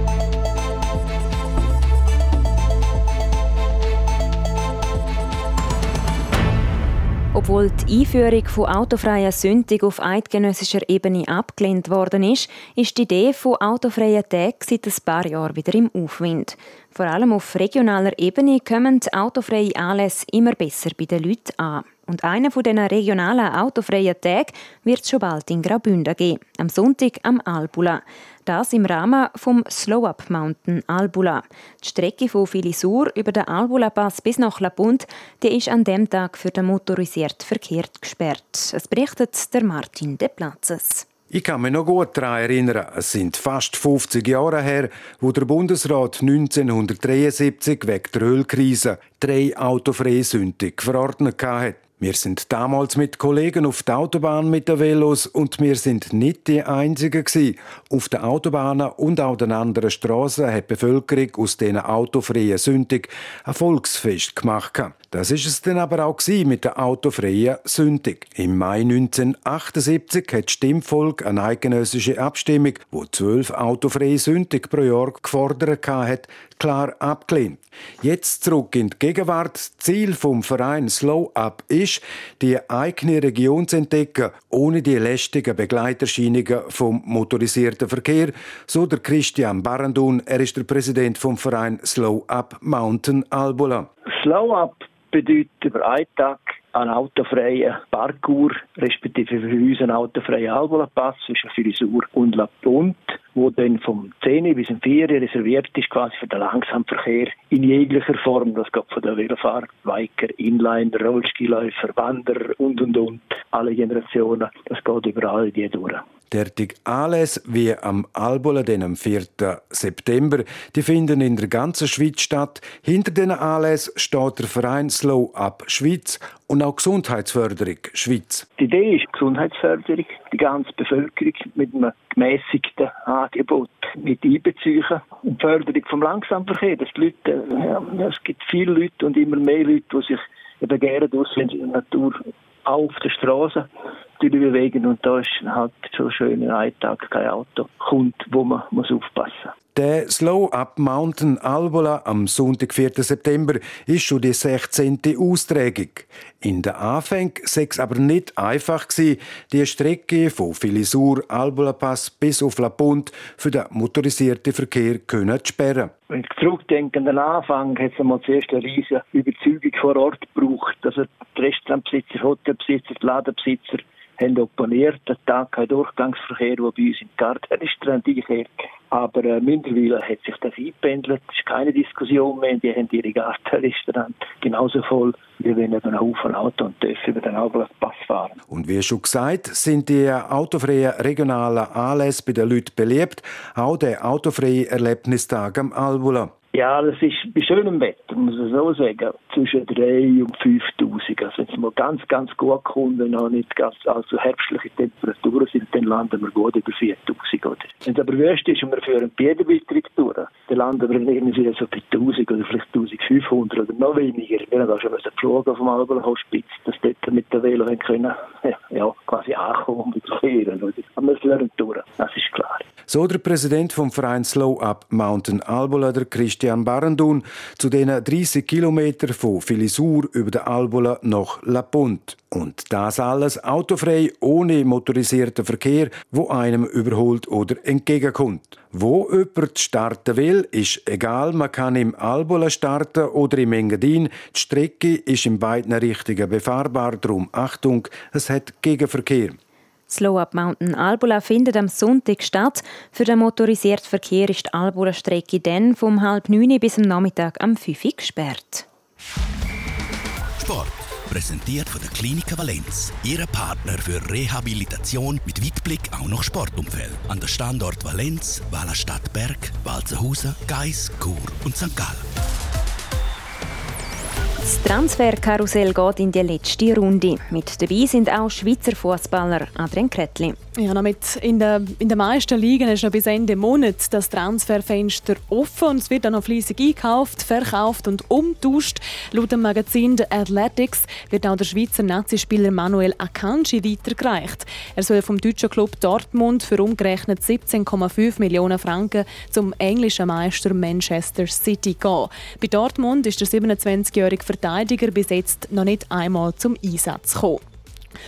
Obwohl die Einführung von autofreien Sündig auf eidgenössischer Ebene abgelehnt worden ist, ist die Idee von autofreien Tagen seit ein paar Jahren wieder im Aufwind. Vor allem auf regionaler Ebene kommen autofreie Anlässe immer besser bei den Leuten an. Und einer von diesen regionalen autofreien Tagen wird es schon bald in Graubünden geben, am Sonntag am Albula. Das im Rahmen vom Slow Up Mountain Albula. Die Strecke von Filisur über den Albula Pass bis nach La Punt, die ist an dem Tag für den motorisierten Verkehr gesperrt. Es berichtet der Martin De Platzes. Ich kann mich noch gut daran erinnern, es sind fast 50 Jahre her, wo der Bundesrat 1973 wegen der Ölkrise drei autofreie Sündig verordnet hat. Wir sind damals mit Kollegen auf der Autobahn mit den Velos und wir sind nicht die Einzigen gewesen. Auf den Autobahnen und auch den anderen Straßen hat die Bevölkerung aus diesen autofreien Sündig ein Volksfest gemacht. Das ist es dann aber auch mit der autofreien Sündig. Im Mai 1978 hat das Stimmvolk eine eidgenössische Abstimmung, wo zwölf autofreie Sündig pro Jahr gefordert hat, klar abgelehnt. Jetzt zurück in die Gegenwart. Ziel vom Verein Slow Up ist, die eigene Region zu entdecken, ohne die lästigen Begleiterscheinungen vom motorisierten Verkehr, so der Christian Barandun. Er ist der Präsident vom Verein Slow Up Mountain Albula. Slow Up bedeutet über einen Tag einen autofreien Parkour, respektive für uns einen autofreien Albola-Pass zwischen Filisur und La Punt, wo dann vom 10 bis 4 reserviert ist, quasi für den Langsamverkehr in jeglicher Form. Das geht von der Velofahrer, Biker, Inliner, Rollskiläufer, Wanderer und und und. Alle Generationen. Das geht überall die durch. Derartig Anlässe wie am Albola, den am 4. September, die finden in der ganzen Schweiz statt. Hinter den Anlässen steht der Verein Slow Up Schweiz und auch Gesundheitsförderung Schweiz. Die Idee ist Gesundheitsförderung, die ganze Bevölkerung mit einem gemäßigten Angebot mit einbeziehen und Förderung vom Langsamverkehr, dass die Leute, ja, es gibt viele Leute und immer mehr Leute, die sich gerne draussen in der Natur auf der Straße bewegen und da ist halt so schön ein Tag kein Auto kommt, wo man muss aufpassen Der Slow Up Mountain Albola am Sonntag, 4. September, ist schon die 16. Austragung. In den Anfängen sei es aber nicht einfach gewesen, die Strecke von Filisur Albola Pass bis auf La Punt für den motorisierten Verkehr können zu sperren. Wenn ich zurückdenke an den Anfang, hat es einmal zuerst eine riesige Überzeugung vor Ort gebraucht. Also die Restaurantbesitzer, Hotelbesitzer, die Ladenbesitzer haben opponiert. Der Tag kein Durchgangsverkehr, der bei uns im Gartenrestaurant einkehrt. Aber äh, mittlerweile hat sich das eingependelt. Es ist keine Diskussion mehr. Die haben ihre Gartenrestaurant genauso voll, wie wenn eben ein Haufen Auto und dürfen über den Pass fahren. Und wie schon gesagt, sind die autofreien regionalen Anlässe bei den Leuten beliebt. Auch der autofreie Erlebnistag am Albula. Ja, das ist bei schönem Wetter, muss ich so sagen, zwischen 3 und 5000. Also wenn es mal ganz, ganz gut kommt, wenn noch nicht ganz also herbstliche Temperaturen sind, dann landen wir gut über 4000. Oder? Wenn es aber wüst ist und wir führen Biederbeitritt durch, dann landen wir irgendwie so bei 1000 oder vielleicht 1500 oder noch weniger. Wir haben auch schon geflogen vom Alberhospiz, dass dort mit der Velo können, ja, quasi ankommen und überqueren. Aber wir führen durch, das ist klar. So der Präsident vom Verein Slow Up Mountain Albola, der Christian Barendun, zu den 30 Kilometern von Filisur über den Albola nach La Punt. Und das alles autofrei, ohne motorisierten Verkehr, wo einem überholt oder entgegenkommt. Wo jemand starten will, ist egal, man kann im Albola starten oder im Engadin. Die Strecke ist in beiden Richtungen befahrbar, darum Achtung, es hat Gegenverkehr. Slow Up Mountain Albula findet am Sonntag statt. Für den motorisierten Verkehr ist die Albula-Strecke dann vom halb neun bis am Nachmittag am 5 Uhr gesperrt. Sport. Präsentiert von der Klinik Valenz. Ihre Partner für Rehabilitation mit Weitblick auch noch Sportumfeld. An der Standort Valenz, Wallerstadt Berg, Walzenhausen, Geis, Chur und St. Gallen. Das Transferkarussell geht in die letzte Runde. Mit dabei sind auch Schweizer Fußballer Adrian Kretli. Ja, damit in, der, in den meisten Ligen ist noch bis Ende Monat das Transferfenster offen und es wird dann noch fleissig eingekauft, verkauft und umtauscht. Laut dem Magazin The Athletics wird auch der Schweizer Nazispieler Manuel Akanji weitergereicht. Er soll vom deutschen Club Dortmund für umgerechnet 17,5 Millionen Franken zum englischen Meister Manchester City gehen. Bei Dortmund ist der 27-jährige Verteidiger bis jetzt noch nicht einmal zum Einsatz gekommen.